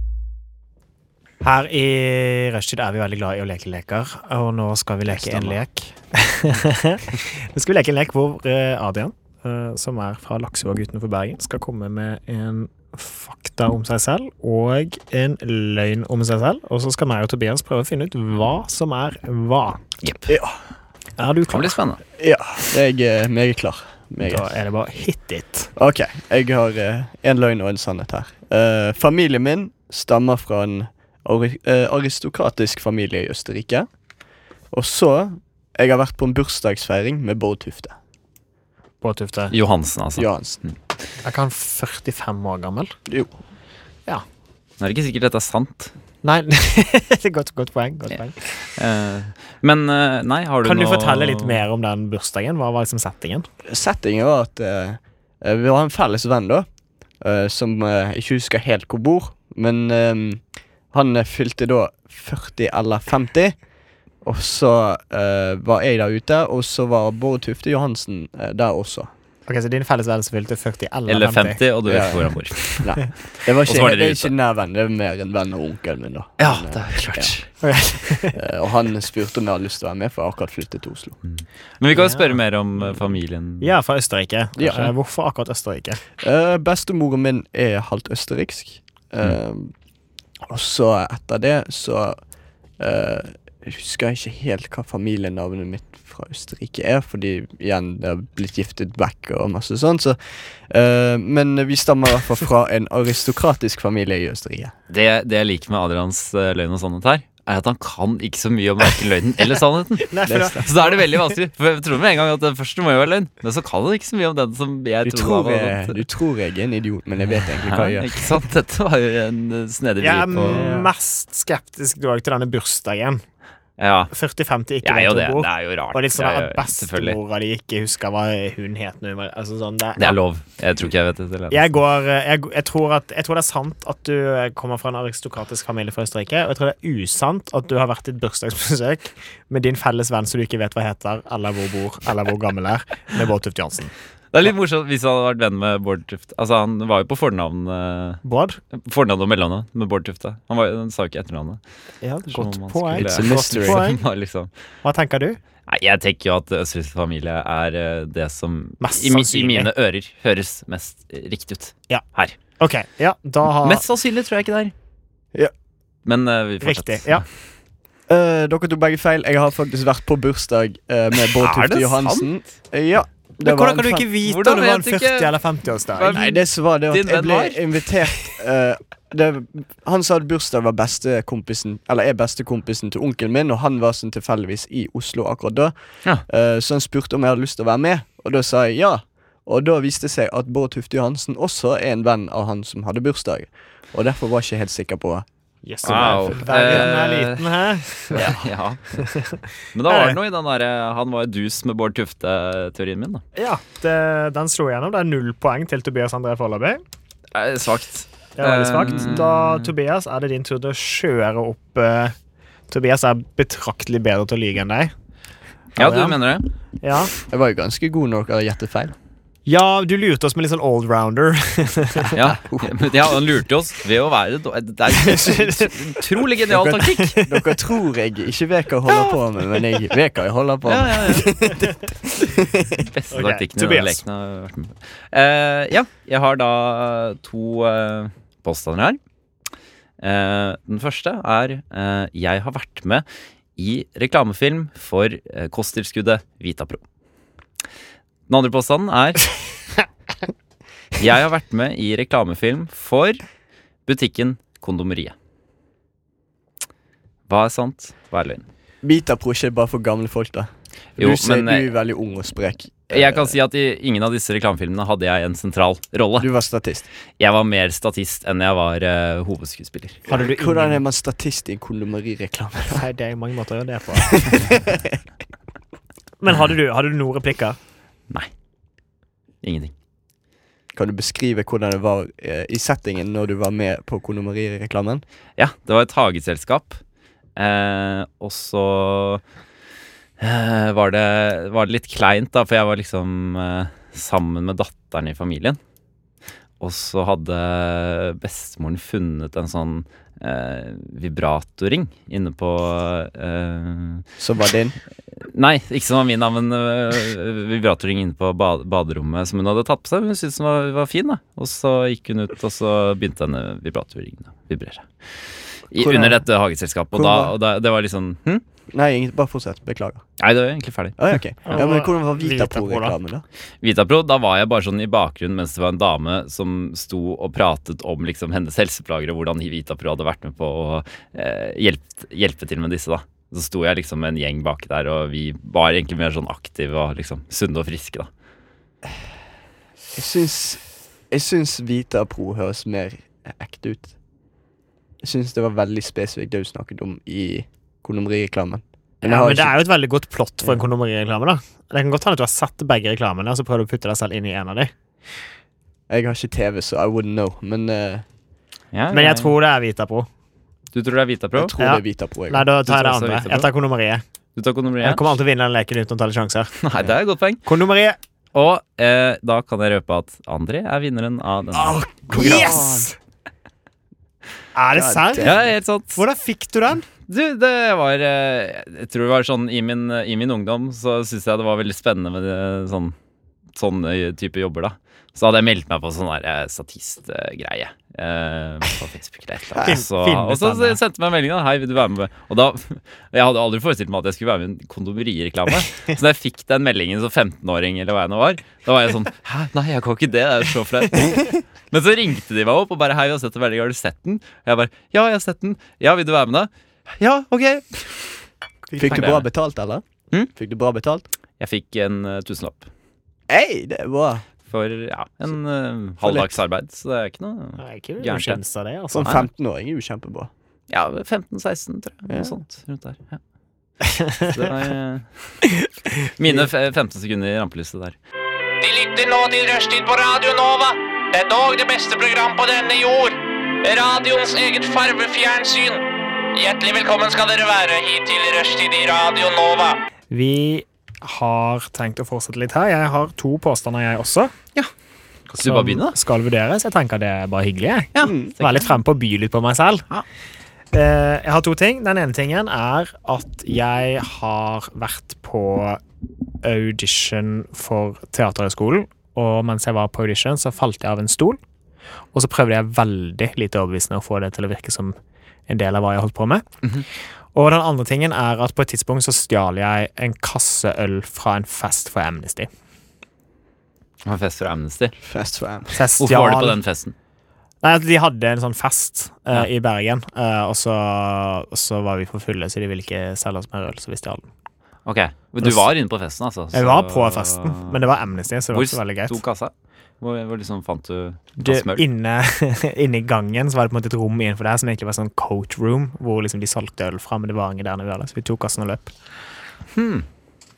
Her i Rushtid er vi veldig glad i å leke leker, og nå skal vi leke en lek. nå skal vi leke en lek hvor eh, Adrian, eh, som er fra Laksevåg utenfor Bergen, skal komme med en fakta om seg selv og en løgn om seg selv. Og så skal meg og Tobias prøve å finne ut hva som er hva. Ja, Er du Det klar? blir spennende. ja. jeg er meget klar. Meget. Da er det bare hit it. Ok, jeg har eh, en løgn og en sannhet her. Eh, familien min stammer fra en ari- eh, aristokratisk familie i Østerrike. Og så Jeg har vært på en bursdagsfeiring med Bård Tufte Båtufte. Johansen, altså. Johansen. Er ikke han 45 år gammel? Jo. Nå er det ikke sikkert dette er sant. Nei, det er godt, godt poeng. Godt Ja. poeng. Eh, Men eh, nei, har du Kan du noe- fortelle litt mer om den bursdagen? Hva var liksom settingen? Settingen var at eh, eh, vi var en felles venn, da. eh, som eh, ikke husker helt hvor bor. Men eh, han eh, fylte da 40 eller 50. Og så eh, var jeg der ute, og så var Bård Tufte Johansen eh, der også. Ok, Så din felles venn som fylte 40 eller, Eller 50, og du vet Ja. hvor han bor. Nei. Det var Og så ikke, var det dere er ikke nær venn. Det er mer en venn av onkelen min. da Ja, Men, det er klart. eh, eh, Og han spurte om jeg hadde lyst til å være med, for jeg har akkurat flyttet til Oslo. Men vi kan jo Ja. spørre mer om eh, familien. Ja, fra Østerrike. Ja. Eh, Hvorfor akkurat Østerrike? Eh, Bestemoren min er halvt østerriksk. Eh, Mm. Og så etter det så eh, husker jeg ikke helt hva familienavnet mitt fra Østerrike er, fordi igjen, det har blitt giftet vekk og masse sånn. Så, eh, men vi stammer i hvert fall fra en aristokratisk familie i Østerrike. Det, det jeg liker med Adrians eh, løgn og sannhet her, er at han kan ikke så mye om verken løgnen eller sannheten. Nei, for da, Så da er det veldig vanskelig. For jeg tror med en gang at det første må jo være løgn, men så kan han ikke så mye om den som Du jeg trodde tror, var jeg, sant. du tror jeg er en idiot, men jeg vet egentlig hva jeg Hæ? gjør. Ikke sant? Dette var jo en eh, snedig jeg er vri på mest skeptisk du er til denne bursdagen. Ja, 40-50 ikke jeg er jo det. vet hvor Det bor. er jo rart. Og litt sånn Jeg er at jo- selvfølgelig. bestemora di ikke husker hva hun het. nå, men Altså sånn, det, Det er lov. Jeg tror ikke jeg vet det. Eller. Jeg, går, eh, jeg, jeg, tror at, jeg tror det er sant at du eh, kommer fra en aristokratisk familie fra Østerrike, og jeg tror det er usant at du har vært i et bursdagsbesøk med din felles venn som du ikke vet hva heter, eller hvor bor, eller hvor gammel er, med Bård Tufte Johansen. Det er litt morsomt hvis han hadde vært venn med Bård Tufte. Altså, han var jo på fornavn eh, Bård? Fornavn og mellomnavn med Bård Tufte. Han, var, jo- han sa jo ikke etternavnet. Ja, Som godt om han poeng. skulle- It's a Godt mystery. poeng. Han var liksom Hva tenker du? Nei, jeg tenker jo at østerriksk familie er eh, det som Mest i, mi- i sannsynlig. mine ører høres mest eh, riktig ut. Ja. Her. OK, ja, da har Mest sannsynlig tror jeg ikke det er. Ja. Men eh, vi fortsetter. Riktig. Ja. Eh, dere tok begge feil. Jeg har faktisk vært på bursdag eh, med Bård Er Tufte det Johansen. Eh, Ja. det Men hvordan var en kan du fem- ikke vite Hvordan om det var en vet du 40- ikke- eller 50-årsdag? Nei, det som var det var Din at jeg venn ble var? invitert eh, det, Han sa at bursdag var bestekompisen Eller er bestekompisen til onkelen min, og han var sånn tilfeldigvis i Oslo akkurat da. Ja. Eh, så han spurte om jeg hadde lyst til å være med, og da sa jeg ja. Og da viste det seg at Bård Tufte Johansen også er en venn av han som hadde bursdag. Og derfor var jeg ikke helt sikker på Yes, Wow. verden er Eh, liten her. ja, ja. Men da var det noe i den derre han var dus med Bård Tufte-teorien min, da. Ja, det, den slo igjennom. Det er null poeng til Tobias André foreløpig. Eh, Svakt. Det er veldig svakt. Ehm, Eh, Da, Tobias, er det din tur til å kjøre opp eh, Tobias er betraktelig bedre til å lyge enn deg. Ja, du Adrian? mener det? Ja. Jeg var jo ganske god når dere gjettet feil. Ja, du lurte oss med litt sånn allrounder. Ja, men ja, han lurte oss ved å være do- Det er ut- utrolig genial Dere- taktikk. Dere tror jeg ikke vet hva jeg holder på med, men jeg vet hva jeg holder på med. Beste Ok, taktikken i denne Tobias. leken jeg har vært med på. Eh, ja, jeg har da to eh, påstander her. Eh, den første er eh, jeg har vært med i reklamefilm for eh, kosttilskuddet Vitapro. Den andre påstanden er jeg har vært med i reklamefilm for butikken Kondomeriet. Hva er sant? Hva er løgn? Vitapro ikke er bare for gamle folk, da. Jo, du, ser, men- eh, du er veldig ung og sprek. Jeg kan si at i ingen av disse reklamefilmene hadde jeg en sentral rolle. Du var statist. Jeg var mer statist enn jeg var eh, hovedskuespiller. Hvordan er man statist i en kondomerireklame? Nei, det er mange måter å gjøre det på. Men hadde du, hadde du noen replikker? Ingenting. Kan du beskrive hvordan det var eh, i settingen når du var med på kondomerireklamen? Ja, det var et hageselskap. Eh, og så eh, var, det, var det litt kleint, da, for jeg var liksom eh, sammen med datteren i familien. Og så hadde bestemoren funnet en sånn eh, vibratoring inne på eh, Som var din? Nei, ikke som var min, da, men øh, vibratorring inne på ba baderommet som hun hadde tatt på seg. Hun syntes den var, var fin, da. Og så gikk hun ut, og så begynte denne vibratorringen å vibrere. I, Hvordan- under dette hageselskapet. Og, da, hvordan- og da, det var liksom hm? Nei, ingen- bare fortsett. Beklager. Nei, det var egentlig ferdig. Ah, ja, ok. Ja, men hvordan var Vitapro-reklamen, da? Vitapro, da var jeg bare sånn i bakgrunnen mens det var en dame som sto og pratet om liksom hennes helseplager og hvordan Vitapro hadde vært med på å eh, hjelpe, hjelpe til med disse, da. Så sto jeg liksom med en gjeng bak der, og vi var egentlig mer sånn aktive og liksom sunne og friske, da. Jeg syns, jeg syns Vitapro høres mer ekte ut. Jeg syns det var veldig spesifikt det du snakket om i kondomerireklamen. Ja, jeg har men Det ikke- er jo et veldig godt plott for en kondomerireklame. da Det kan godt hende at du har sett begge reklamene og så prøver du å putte deg selv inn i en av dem. Jeg har ikke TV, så I wouldn't know, men eh, Men jeg tror det er Vitapro. Du tror det er Vitapro? Jeg tror det er Vitapro. Nei, da tar jeg det andre. Jeg tar kondomeriet. Du tar kondomeriet? Jeg kommer alltid til å vinne den leken uten å ta litt sjanser. Nei, det er et godt poeng. Kondomeriet. Og eh, da kan jeg røpe at André er vinneren av denne. Yes! Er det Ja, sant? det- Ja, helt sant. Hvordan fikk du den? Du, det var eh, Jeg tror det var sånn i min, i min ungdom så syntes jeg det var veldig spennende med eh, sånn sånne type jobber, da. Så hadde jeg meldt meg på sånn der eh, statistgreie eh, på Facebook. eller et eller annet. Og så- Fin- Og så finnes sendte jeg meg en melding da. Hei, vil du være med? Og da, Jeg hadde aldri forestilt meg at jeg skulle være med i en kondomerireklame. Så da jeg fikk den meldingen som 15-åring, eller hva jeg nå var, da var jeg sånn Hæ, nei, jeg kan ikke det. Det er jo så flaut. Men så ringte de meg opp og bare Hei, vi har sett en melding. Har du sett den? Og jeg bare Ja, jeg har sett den. Ja, vil du være med, da? Ja, OK. Fikk du bra betalt, eller? Hm? Fikk du bra betalt? Jeg fikk en eh, tusenlapp. Hei, det er bra. For ja, en eh, for lett. halvdags arbeid, så det er ikke noe Nei, ikke gærent, det. ukjent av det, altså. Som 15-åring er jo kjempebra. Ja, 15-16, tror jeg. Ja. Noe sånt rundt der. Ja. Så det var, eh, mine fe- 15 sekunder i rampelyset der. De lytter nå til Rushtid på Radio Nova. Det er dog det beste program på denne jord. Radioens eget farvefjernsyn. Hjertelig velkommen skal dere være hit til Rushtid i Radio Nova. Vi har tenkt å fortsette litt her. Jeg har to påstander, jeg også. Skal du bare begynne, da? Mm, Skal vurderes. Jeg tenker det er bare hyggelig. jeg. Være litt frempå og by litt på meg selv. Eh, jeg har to ting. Den ene tingen er at jeg har vært på audition for Teaterhøgskolen. Og mens jeg var på audition, så falt jeg av en stol. Og så prøvde jeg veldig lite overbevisende å få det til å virke som en del av hva jeg holdt på med. Og den andre tingen er at på et tidspunkt så stjal jeg en kasse øl fra en fest for Amnesty. Det var Fest for Amnesty. Fest for Amnesty. Fest, Hvorfor var ja. du på den festen? Nei, at De hadde en sånn fest eh, i Bergen, eh, og, så, og så var vi for fulle, så de ville ikke selge oss mer øl, så vi stjal den. Ok, Men du var inne på festen, altså? Jeg var på festen, men det var Amnesty, så det var Hvor ikke så veldig greit. sto kassa? Hvor, hvor liksom fant du Det, kasse med øl? inne, inne i gangen så var det på en måte et rom innenfor der som egentlig var sånn coat room, hvor liksom de solgte øl fra, men det var ingen der når vi var der, så vi tok kassen og løp. Hmm.